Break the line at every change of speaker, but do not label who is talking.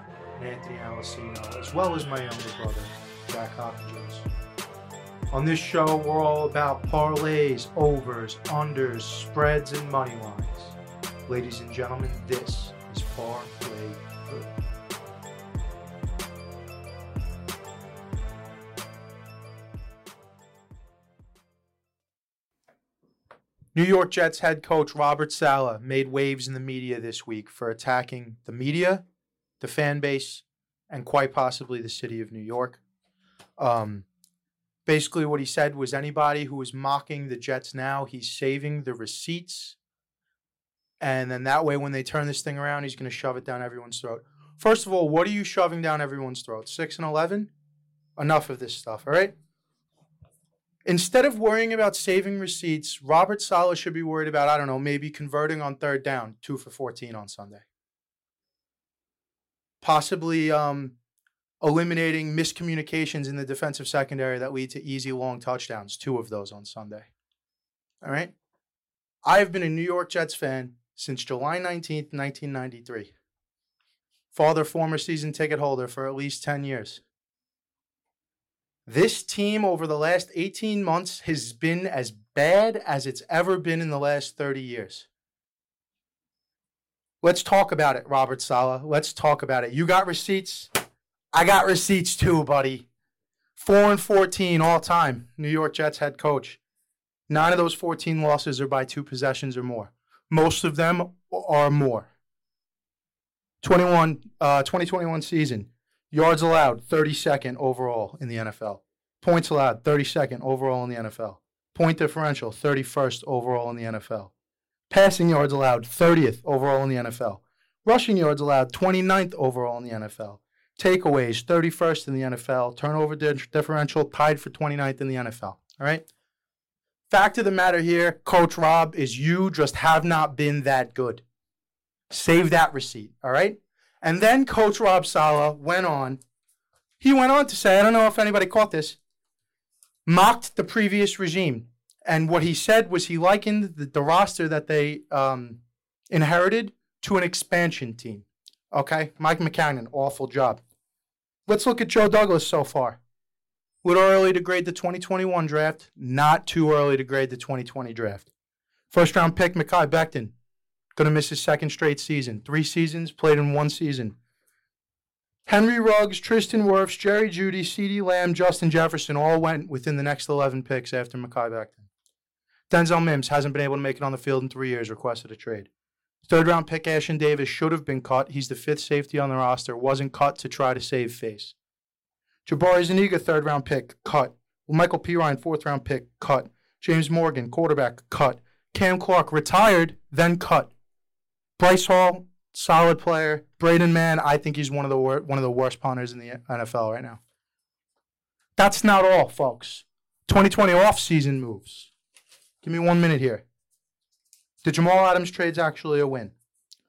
and Anthony Alessino, as well as my younger brother, Jack Hopkins. On this show, we're all about parlays, overs, unders, spreads, and money lines. Ladies and gentlemen, this is Parlay Proof. New York Jets head coach Robert Sala made waves in the media this week for attacking the media, the fan base, and quite possibly the city of New York. Um, basically, what he said was anybody who is mocking the Jets now, he's saving the receipts. And then that way, when they turn this thing around, he's going to shove it down everyone's throat. First of all, what are you shoving down everyone's throat? 6 and 11? Enough of this stuff, all right? Instead of worrying about saving receipts, Robert Sala should be worried about, I don't know, maybe converting on third down, two for 14 on Sunday. Possibly um, eliminating miscommunications in the defensive secondary that lead to easy long touchdowns, two of those on Sunday. All right? I have been a New York Jets fan since July 19th, 1993. Father, former season ticket holder for at least 10 years. This team over the last 18 months has been as bad as it's ever been in the last 30 years. Let's talk about it, Robert Sala. Let's talk about it. You got receipts. I got receipts too, buddy. 4 and 14 all time, New York Jets head coach. Nine of those 14 losses are by two possessions or more. Most of them are more. 21 uh 2021 season, Yards allowed, 32nd overall in the NFL. Points allowed, 32nd overall in the NFL. Point differential, 31st overall in the NFL. Passing yards allowed, 30th overall in the NFL. Rushing yards allowed, 29th overall in the NFL. Takeaways, 31st in the NFL. Turnover di- differential, tied for 29th in the NFL. All right? Fact of the matter here, Coach Rob, is you just have not been that good. Save that receipt, all right? And then Coach Rob Sala went on. He went on to say, I don't know if anybody caught this, mocked the previous regime. And what he said was he likened the, the roster that they um, inherited to an expansion team. Okay? Mike McCannon, awful job. Let's look at Joe Douglas so far. Little early to grade the 2021 draft, not too early to grade the 2020 draft. First round pick, Makai Becton, Going to miss his second straight season. Three seasons, played in one season. Henry Ruggs, Tristan Wirfs, Jerry Judy, C.D. Lamb, Justin Jefferson all went within the next 11 picks after Makai Becton. Denzel Mims hasn't been able to make it on the field in three years, requested a trade. Third round pick Ashton Davis should have been cut. He's the fifth safety on the roster, wasn't cut to try to save face. Jabari Zuniga, third round pick, cut. Michael P. Ryan, fourth round pick, cut. James Morgan, quarterback, cut. Cam Clark, retired, then cut. Bryce Hall, solid player. Braden Mann, I think he's one of the wor- one of the worst punters in the NFL right now. That's not all, folks. 2020 offseason moves. Give me one minute here. The Jamal Adams trade's actually a win.